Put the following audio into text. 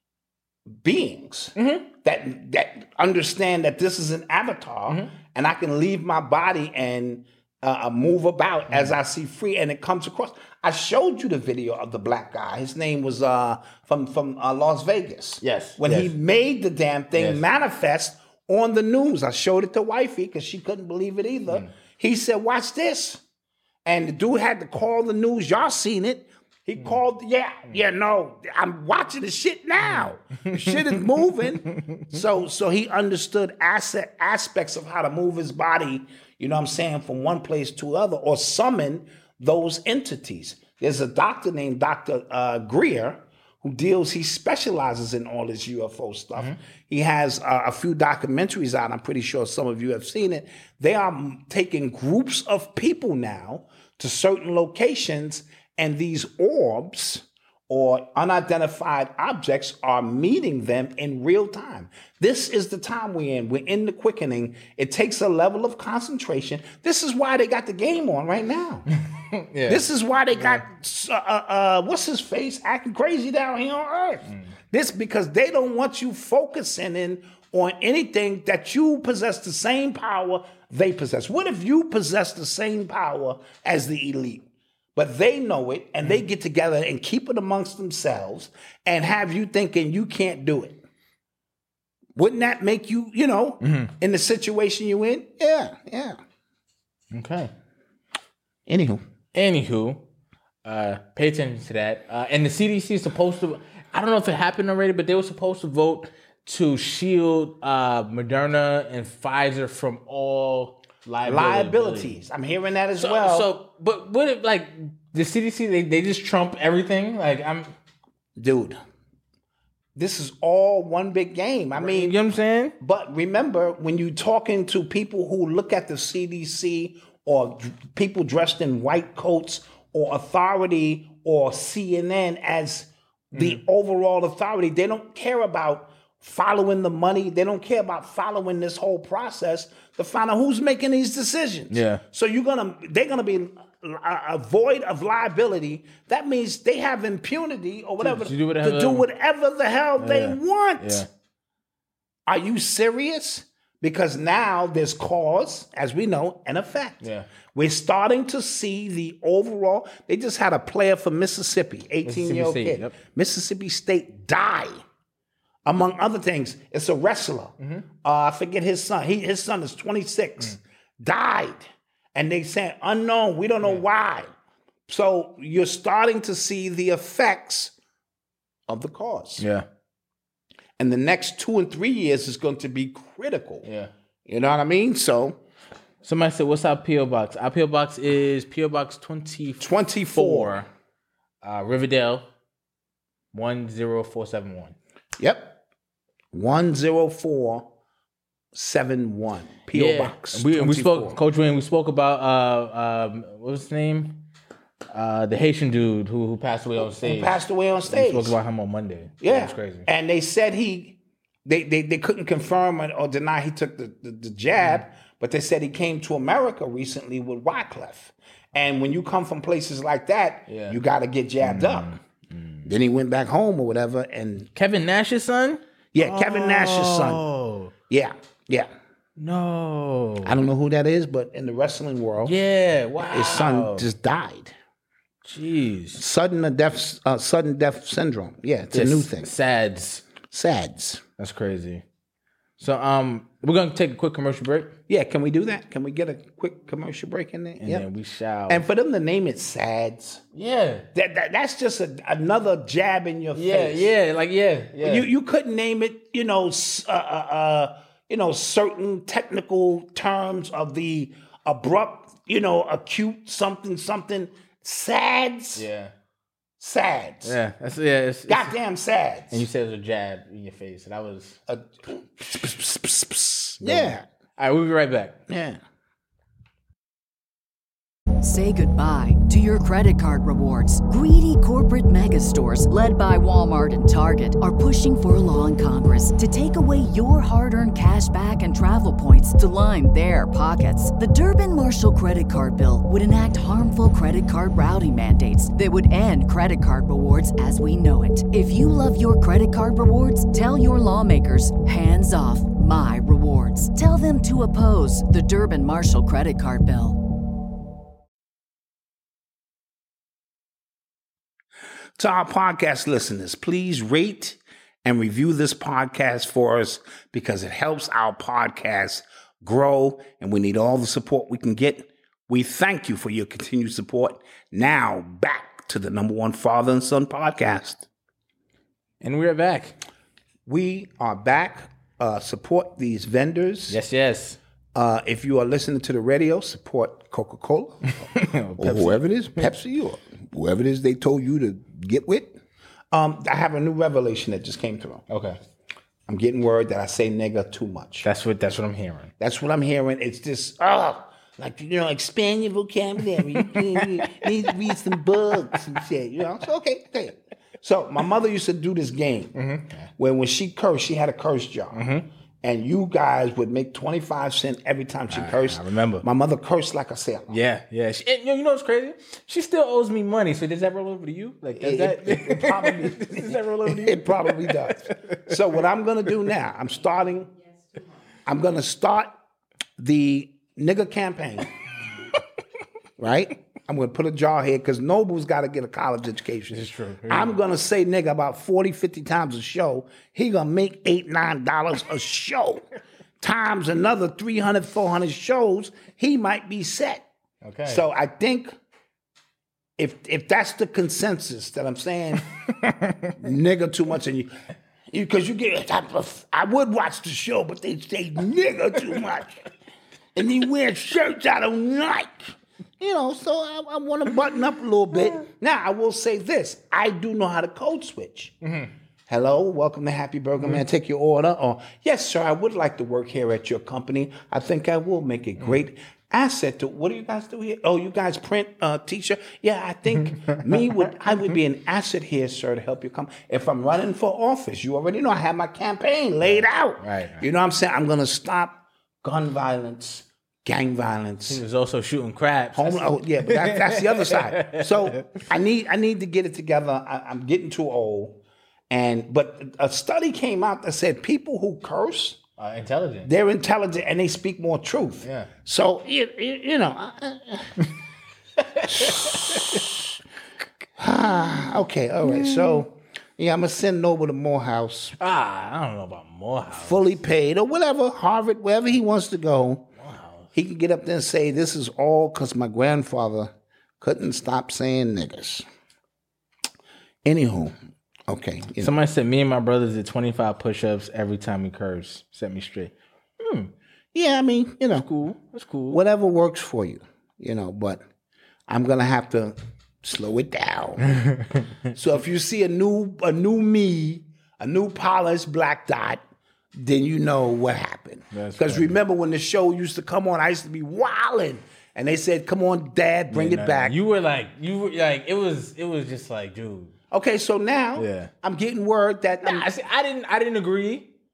beings Mm-hmm. that that understand that this is an avatar, Mm-hmm. and I can leave my body and uh, uh, move about Mm-hmm. as I see free, and it comes across. I showed you the video of the black guy. His name was uh, from from uh, Las Vegas. Yes, when he yes. made the damn thing Yes. manifest on the news, I showed it to wifey because she couldn't believe it either. Mm. He said, "Watch this." And the dude had to call the news. Y'all seen it. He called, yeah, yeah, no, I'm watching the shit now. shit is moving. so so he understood asset aspects of how to move his body, you know what I'm saying, from one place to other or summon those entities. There's a doctor named Dr. Uh, Greer who deals, he specializes in all this UFO stuff. He has uh, a few documentaries out. I'm pretty sure some of you have seen it. They are m- taking groups of people now to certain locations, and these orbs or unidentified objects are meeting them in real time. This is the time we're in. We're in the quickening. It takes a level of concentration. This is why they got the game on right now. This is why they got uh, uh, uh, what's his face acting crazy down here on earth. Mm. This because they don't want you focusing in on anything that you possess the same power they possess. What if you possess the same power as the elite? But they know it and Mm. they get together and keep it amongst themselves and have you thinking you can't do it. Wouldn't that make you, you know, Mm-hmm. in the situation you in? Yeah, yeah. okay. Anywho. Anywho, uh, pay attention to that. Uh, and the CDC is supposed to. I don't know if it happened already, but they were supposed to vote to shield uh, Moderna and Pfizer from all liability. Liabilities. I'm hearing that as So, well. so, but what if like the CDC they, they just trump everything? Like I'm, dude, this is all one big game. I you mean, know what I'm saying? but remember when you're talking to people who look at the CDC or d- people dressed in white coats or authority or CNN as Mm. the overall authority, they don't care about following the money. They don't care about following this whole process to find out who's making these decisions. Yeah. So you're gonna, they're gonna be uh, uh, void of liability. That means they have impunity or whatever to do whatever to they do want. whatever the hell they Yeah. want. Yeah. Are you serious? Because now there's cause, as we know, and effect. Yeah. We're starting to see the overall. They just had a player from Mississippi, 18 year old Mississippi State, kid. yep. Mississippi State die. Among other things, it's a wrestler. Mm-hmm. Uh, I forget his son. He, his son is 26. Mm. Died. And they said, unknown. We don't know why. So you're starting to see the effects of the cause Yeah. and the next two and three years is going to be critical. Yeah. You know what I mean? So Somebody said, "What's our PO box?" Our PO box is PO box twenty twenty four. four, uh, Riverdale, one zero four seven one. Yep. One zero oh four 771 P.O. yeah. Box. We, we 24. spoke, Coach Wayne. We spoke about uh, um, what was his name? Uh, the Haitian dude who, who passed away on stage. Passed away on We stage. spoke about him on Monday. Yeah, it was crazy. And they said he, they they, they couldn't confirm or, or deny he took the, the, the jab, Mm-hmm. but they said he came to America recently with Wyclef. And when you come from places like that, Yeah. Mm-hmm. you got to get jabbed up. Then he went back home or whatever, and Kevin Nash's son? yeah, Kevin Nash's son. Oh Yeah, yeah. no! I don't know who that is, but in the wrestling world, Yeah, wow. his son just died. Jeez, Sudden death, uh, sudden death syndrome. Yeah, it's a new thing. Sads. Sads. That's crazy. So um, we're gonna take a quick commercial break, Yeah, can we do that? Can we get a quick commercial break in there? and then we shall. And for them to name it SADS, yeah, that, that that's just a, another jab in your yeah, face. yeah, like yeah, yeah. You you couldn't name it, you know, s- uh, uh, uh, you know, certain technical terms of the abrupt, you know, acute something something SADS, yeah, SADS, yeah. That's yeah. It's, it's- goddamn SADS. you said it was a jab in your face, and I was. Uh, yeah, All right, we'll be right back. yeah. Say goodbye to your credit card rewards. Greedy corporate mega stores, led by Walmart and Target, are pushing for a law in Congress to take away your hard earned cash back and travel points to line their pockets. The Durbin Marshall credit card bill would enact harmful credit card routing mandates that would end credit card rewards as we know it. If you love your credit card rewards, tell your lawmakers hands off my rewards. Tell them to oppose the Durbin Marshall credit card bill. To our podcast listeners, please rate and review this podcast for us because it helps our podcast grow and we need all the support we can get. We thank you for your continued support. Now, back to the number one father and son podcast. And we're back. We are back. Uh, support these vendors. Yes, yes. Uh, if you are listening to the radio, support Coca Cola or whoever it is, Pepsi or whoever it is they told you to get with. Um, I have a new revelation that just came through. Okay, I'm getting word that I say nigga too much. that's what that's what I'm hearing. That's what I'm hearing. It's just, oh, like, you know, expand your vocabulary. You need to read some books and shit. You know, so, okay, okay. So my mother used to do this game Mm-hmm. where when she cursed, she had a curse jar. And you guys would make 25 cents every time she cursed. I remember. My mother cursed like a sailor. Yeah, yeah. She, and you know- you know what's crazy? She still owes me money. So does that roll over to you? Like does It- that? it- it probably- does that roll over to you? It probably does. So what I'm gonna do now, I'm starting. I'm gonna start the nigga campaign. right? I'm gonna put a jar here because Noble's gotta get a college education. It's true. I'm gonna say nigga about 40, 50 times a show. He gonna make eight, nine dollars a show. times another 300, 400 shows, he might be set. Okay. So I think if if that's the consensus that I'm saying, nigga too much and you because you, get I, pref- I would watch the show, but they say nigga too much. And he wears shirts I don't like. You know, so I, I want to button up a little bit. Now I will say this: I do know how to code switch. Mm-hmm. Hello, welcome to Happy Burger Man. Take your order. Or yes, sir, I would like to work here at your company. I think I will make a great Mm-hmm. asset to. What do you guys do here? Oh, you guys print uh, t-shirt. Yeah, I think me would. I would be an asset here, sir, to help you come. If I'm running for office, you already know I have my campaign laid out. Right, right. You know what I'm saying? I'm gonna stop gun violence, gang violence. He was also shooting crabs. Home, oh yeah, but that, that's the other side. So I need I need to get it together. I, I'm getting too old, and but a study came out that said people who curse uh, intelligent. they're intelligent and they speak more truth. Yeah. So you, you, you know. I- I- okay. All right. So yeah, I'm gonna send Noble to Morehouse, Ah, I don't know about Morehouse. fully paid or whatever Harvard, wherever he wants to go. He can get up there and say, "This is all because my grandfather couldn't stop saying niggas." Anywho, okay. you know. Somebody said me and my brothers did 25 push-ups every time we curse. Set me straight. yeah, I mean, you know, Cool. That's cool. whatever works for you, you know, but I'm gonna have to slow it down. so if you see a new a new me, a new polished black dot, then you know what happened. Because remember when the show used to come on, I used to be wilding, and they said, "Come on, Dad, bring it back." You were like, you were like, it was, it was just like, dude. okay, so now Yeah. I'm getting word that I'm- I, see, I didn't, I didn't agree.